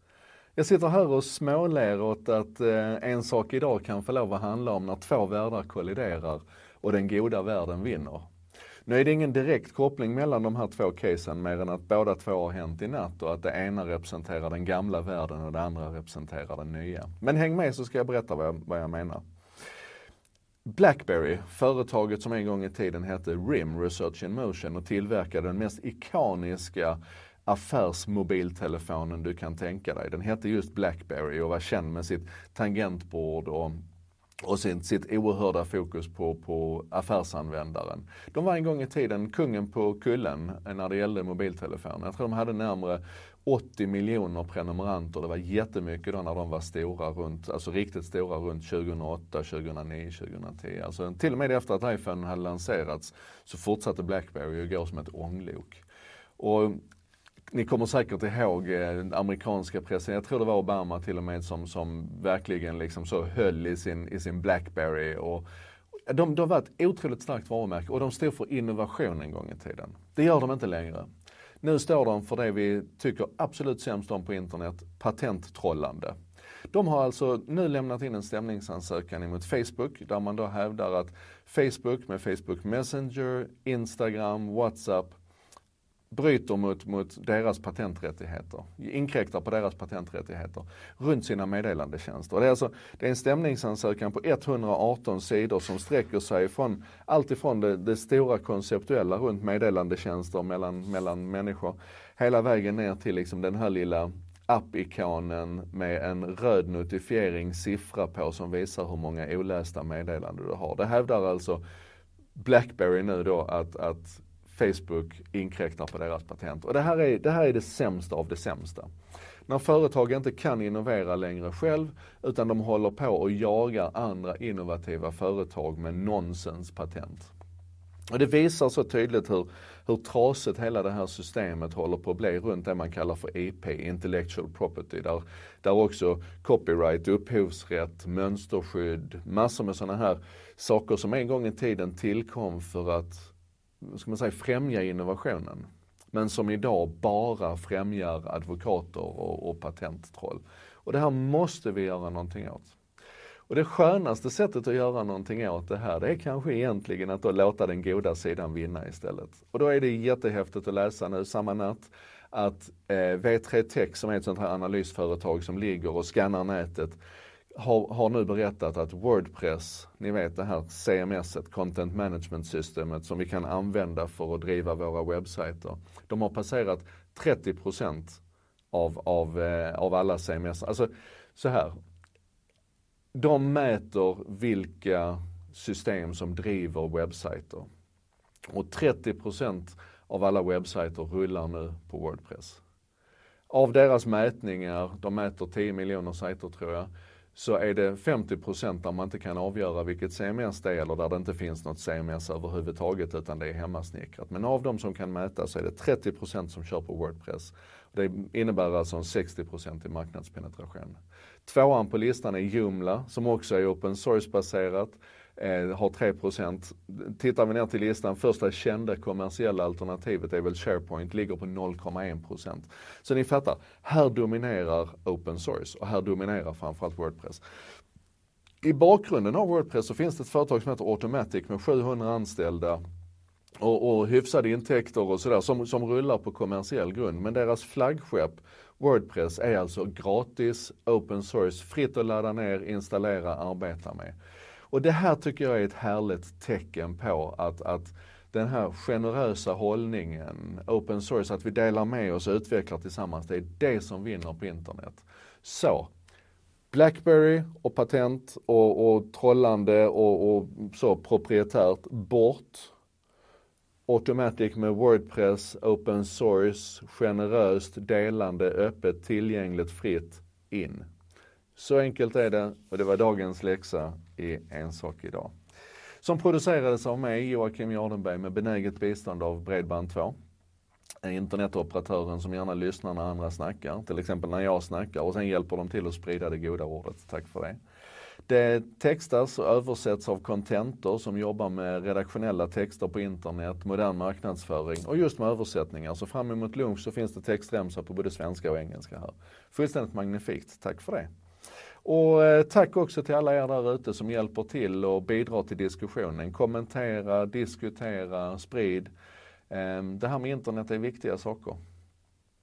Jag sitter här och småler åt att eh, en sak idag kan få lov att handla om när två världar kolliderar och den goda världen vinner. Nu är det ingen direkt koppling mellan de här två casen mer än att båda två har hänt i natt och att det ena representerar den gamla världen och det andra representerar den nya. Men häng med så ska jag berätta vad jag, vad jag menar. Blackberry, företaget som en gång i tiden hette RIM, Research in Motion och tillverkade den mest ikoniska affärsmobiltelefonen du kan tänka dig. Den hette just Blackberry och var känd med sitt tangentbord och och sitt, sitt oerhörda fokus på, på affärsanvändaren. De var en gång i tiden kungen på kullen när det gällde mobiltelefoner. Jag tror de hade närmare 80 miljoner prenumeranter. Det var jättemycket då när de var stora runt, alltså riktigt stora runt 2008, 2009, 2010. Alltså till och med efter att iPhone hade lanserats så fortsatte Blackberry att gå som ett ånglok. Och ni kommer säkert ihåg eh, den amerikanska pressen, jag tror det var Obama till och med som, som verkligen liksom så höll i sin, i sin Blackberry. Och, de, de var ett otroligt starkt varumärke och de stod för innovation en gång i tiden. Det gör de inte längre. Nu står de för det vi tycker absolut sämst om på internet, patenttrollande. De har alltså nu lämnat in en stämningsansökan emot Facebook där man då hävdar att Facebook med Facebook Messenger, Instagram, WhatsApp bryter mot, mot deras patenträttigheter, inkräktar på deras patenträttigheter runt sina meddelandetjänster. Det är, alltså, det är en stämningsansökan på 118 sidor som sträcker sig från allt ifrån det, det stora konceptuella runt meddelandetjänster mellan, mellan människor, hela vägen ner till liksom den här lilla app-ikonen med en röd notifieringssiffra på som visar hur många olästa meddelanden du har. Det hävdar alltså Blackberry nu då att, att Facebook inkräktar på deras patent. Och det här, är, det här är det sämsta av det sämsta. När företag inte kan innovera längre själv utan de håller på och jagar andra innovativa företag med nonsenspatent. Och det visar så tydligt hur, hur trasigt hela det här systemet håller på att bli runt det man kallar för IP, Intellectual Property, där, där också copyright, upphovsrätt, mönsterskydd, massor med sådana här saker som en gång i tiden tillkom för att ska man säga, främja innovationen. Men som idag bara främjar advokater och, och patenttroll. Och det här måste vi göra någonting åt. Och det skönaste sättet att göra någonting åt det här, det är kanske egentligen att då låta den goda sidan vinna istället. Och då är det jättehäftigt att läsa nu samma natt att eh, V3 Tech som är ett sånt här analysföretag som ligger och skannar nätet har, har nu berättat att Wordpress, ni vet det här CMS, Content Management Systemet som vi kan använda för att driva våra webbsajter. De har passerat 30 av, av, eh, av alla CMS. Alltså så här. De mäter vilka system som driver webbsajter. Och 30% av alla webbsajter rullar nu på Wordpress. Av deras mätningar, de mäter 10 miljoner sajter tror jag, så är det 50% där man inte kan avgöra vilket CMS det är eller där det inte finns något CMS överhuvudtaget utan det är hemmasnickrat. Men av de som kan mäta så är det 30% som kör på Wordpress. Det innebär alltså en 60% i marknadspenetration. Tvåan på listan är Joomla som också är open source baserat eh, har 3% Tittar vi ner till listan, första kända kommersiella alternativet är väl SharePoint, ligger på 0,1% Så ni fattar, här dominerar open source och här dominerar framförallt Wordpress. I bakgrunden av Wordpress så finns det ett företag som heter Automatic med 700 anställda och, och hyfsade intäkter och sådär som, som rullar på kommersiell grund. Men deras flaggskepp Wordpress är alltså gratis, open source, fritt att ladda ner, installera, arbeta med. Och det här tycker jag är ett härligt tecken på att, att den här generösa hållningen, open source, att vi delar med oss och utvecklar tillsammans, det är det som vinner på internet. Så, Blackberry och patent och, och trollande och, och så proprietärt bort. Automatic med Wordpress, open source, generöst, delande, öppet, tillgängligt, fritt, in. Så enkelt är det och det var dagens läxa i En sak idag. Som producerades av mig, Joakim Jardenberg, med benäget bistånd av Bredband2. Internetoperatören som gärna lyssnar när andra snackar, till exempel när jag snackar och sen hjälper de till att sprida det goda ordet. Tack för det. Det textas och översätts av Contentor som jobbar med redaktionella texter på internet, modern marknadsföring och just med översättningar. Så fram emot lunch så finns det textremsa på både svenska och engelska här. Fullständigt magnifikt, tack för det. Och eh, tack också till alla er där ute som hjälper till och bidrar till diskussionen. Kommentera, diskutera, sprid. Ehm, det här med internet är viktiga saker.